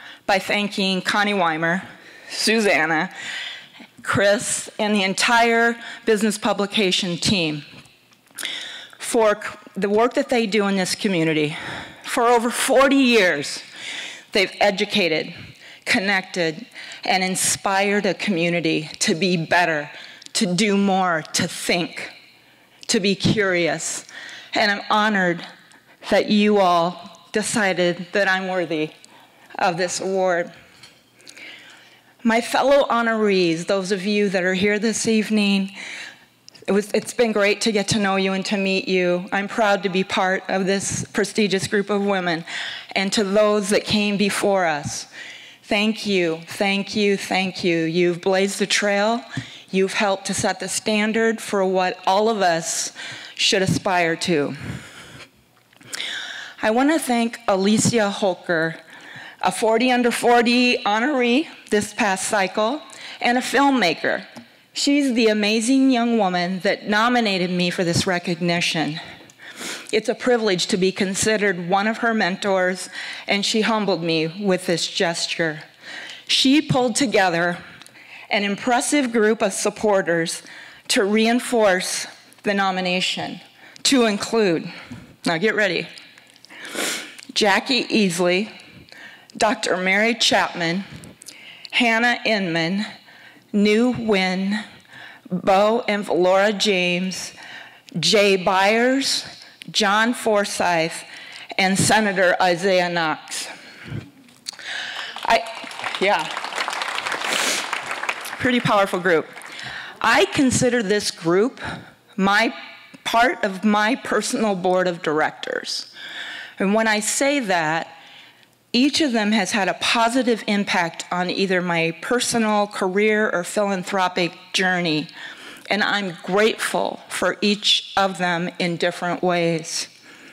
by thanking Connie Wimer, Susanna, Chris, and the entire business publication team for the work that they do in this community. For over 40 years, they've educated, connected, and inspired a community to be better, to do more, to think, to be curious. And I'm honored that you all decided that I'm worthy of this award. My fellow honorees, those of you that are here this evening, it was, it's been great to get to know you and to meet you. I'm proud to be part of this prestigious group of women. And to those that came before us, thank you, thank you, thank you. You've blazed the trail. You've helped to set the standard for what all of us should aspire to. I want to thank Alicia Holker, a 40 under 40 honoree this past cycle, and a filmmaker She's the amazing young woman that nominated me for this recognition. It's a privilege to be considered one of her mentors, and she humbled me with this gesture. She pulled together an impressive group of supporters to reinforce the nomination, to include, now get ready, Jackie Easley, Dr. Mary Chapman, Hannah Inman, Nu Nguyen, Bo and Laura James, Jay Byers, John Forsyth, and Senator Izaah Knox. I, yeah. pretty powerful group. I consider this group my part of my personal board of directors. And when I say that, each of them has had a positive impact on either my personal career or philanthropic journey, and I'm grateful for each of them in different ways.